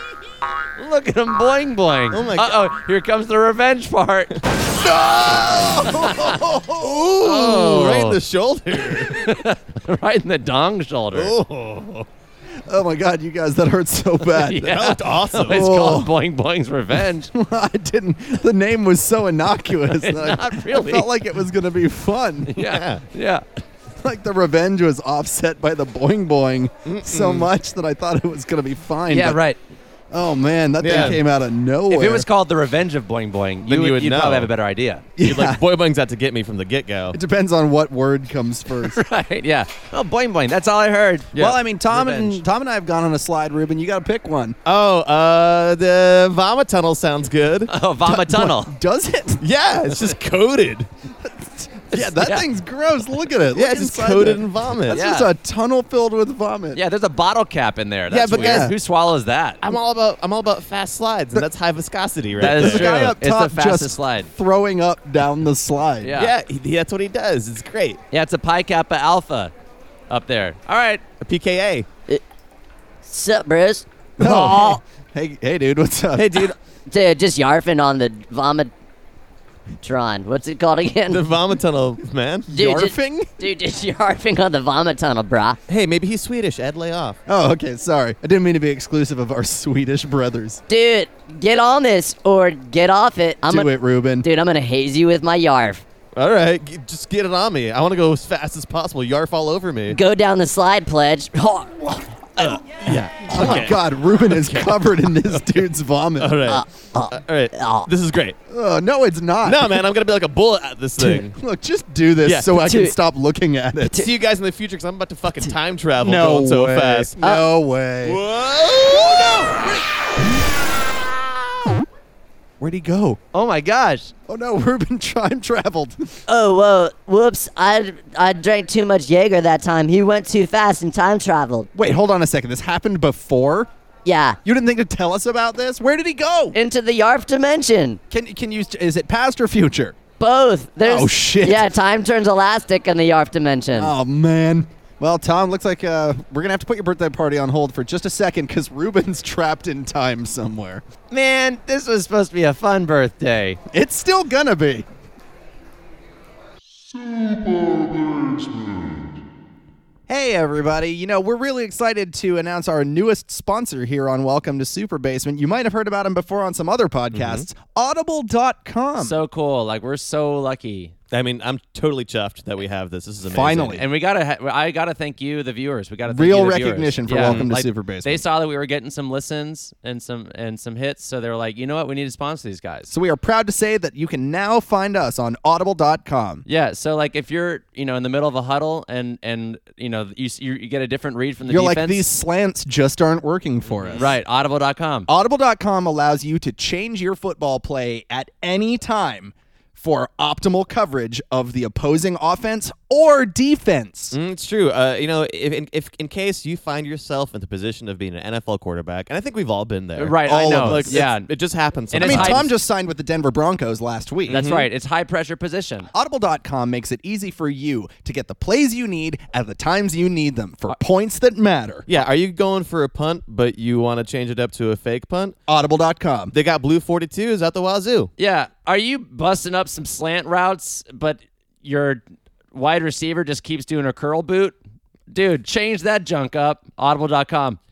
Look at him boing boing. Oh my Uh oh, here comes the revenge part. Ooh, Oh. right in the shoulder. right in the dong shoulder. oh, oh my god, you guys, that hurts so bad. Yeah. that looked awesome. It's Oh. called Boing Boing's Revenge. I didn't. The name was so innocuous. that I- Not really. I felt like it was gonna be fun. yeah. Yeah. like the revenge was offset by the boing boing so much that I thought it was gonna be fine. Yeah, but- right. Oh man, that Yeah. thing came out of nowhere. If it was called The Revenge of Boing Boing, Then you you would, would you'd know. probably have a better idea. Dude, like boy bung's out to get me from the get go. It depends on what word comes first. right. Yeah. Oh, Boing Boing. That's all I heard. Yeah. Well, I mean, Tom Revenge. and Tom and I have gone on a slide, Ruben. You got to pick one. Oh, uh, the vomit tunnel sounds good. Oh, Vama Tunnel. Does it? Yeah, it's just coated. Yeah, that Yeah. thing's gross. Look at it. Yeah, Look it's just inside coated that. in vomit. That's Yeah. just a tunnel filled with vomit. Yeah, there's a bottle cap in there. That's but weird. yeah. Who swallows that? I'm all about I'm all about fast slides, and that's high viscosity, right? That is there. true. Guy up It's the top fastest just slide. Throwing up down the slide. Yeah. Yeah, he, that's what he does. It's great. Yeah, it's a Pi Kappa Alpha up there. All right. A PKA. Sup, bros? Oh, hey, hey, hey, dude, what's up? Hey, dude, Dude, just yarfing on the vomitron. What's it called again? the vomit tunnel man. dude, just- yarfing? dude, just yarfing on the vomit tunnel, brah. Hey, maybe he's Swedish. Ed, lay off. Oh, okay. Sorry, I didn't mean to be exclusive of our Swedish brothers. Dude, get on this or get off it. I'm Do gonna, it, Ruben. Dude, I'm gonna haze you with my yarf. All right, g- just get it on me. I want to go as fast as possible. Yarf all over me. Go down the slide, pledge. Oh, Oh my God, Ruben is covered in this dude's vomit. All right, all right. ah. uh, This is great. Oh, no, it's not. No, man, I'm gonna be like a bullet at this thing. Look, just do this Yeah. so I can Dude. stop looking at it. See you guys in the future because I'm about to fucking time travel going so fast. No way. Whoa! Where'd he go? Oh my gosh. Oh no, Ruben time traveled. oh, whoa, whoops! I I drank too much Jaeger that time. He went too fast and time traveled. Wait, hold on a second. This happened before? Yeah, You didn't think to tell us about this? Where did he go? into the yarf dimension. Can can you is it past or future? Both. There's, Oh, shit. Yeah, time turns elastic in the yarf dimension. Oh man. Well, Tom, looks like uh, we're gonna have to put your birthday party on hold for just a second because Ruben's trapped in time somewhere. Man, this was supposed to be a fun birthday. It's still gonna be. Hey everybody, you know, we're really excited to announce our newest sponsor here on Welcome to Super Basement. You might have heard about him before on some other podcasts, audible.com. So cool. Like we're so lucky. I mean, I'm totally chuffed that we have this. This is amazing. Finally. And we gotta, ha- I gotta thank you, the viewers. We gotta thank Real you, the viewers. recognition for Welcome to Super Basement. They saw that we were getting some listens and some and some hits, so they were like, you know what, we need to sponsor these guys. so we are proud to say that you can now find us on audible.com. yeah, so like if you're you know in the middle of a huddle and and you know you s- you, you get a different read from the You're defense, like these Oh, slants just aren't working for us. right? Audible.com. Audible.com allows you to change your football play at any time for optimal coverage of the opposing offense or defense. Mm, it's true. Uh, you know, if in, if in case you find yourself in the position of being an NFL quarterback, and I think we've all been there, Right, I All know. Of, like, Yeah. it's- it just happens. And I it's sometimes. mean, high- Tom just signed with the Denver Broncos last week. That's right. It's high pressure position. Audible.com makes it easy for you to get the plays you need at the times you need them for points that matter. Uh, yeah, are you going for a punt, but you want to change it up to a fake punt? Audible.com. They got blue forty twos out the wazoo. Yeah. Are you busting up some slant routes, but your wide receiver just keeps doing a curl boot? Dude, change that junk up. Audible.com.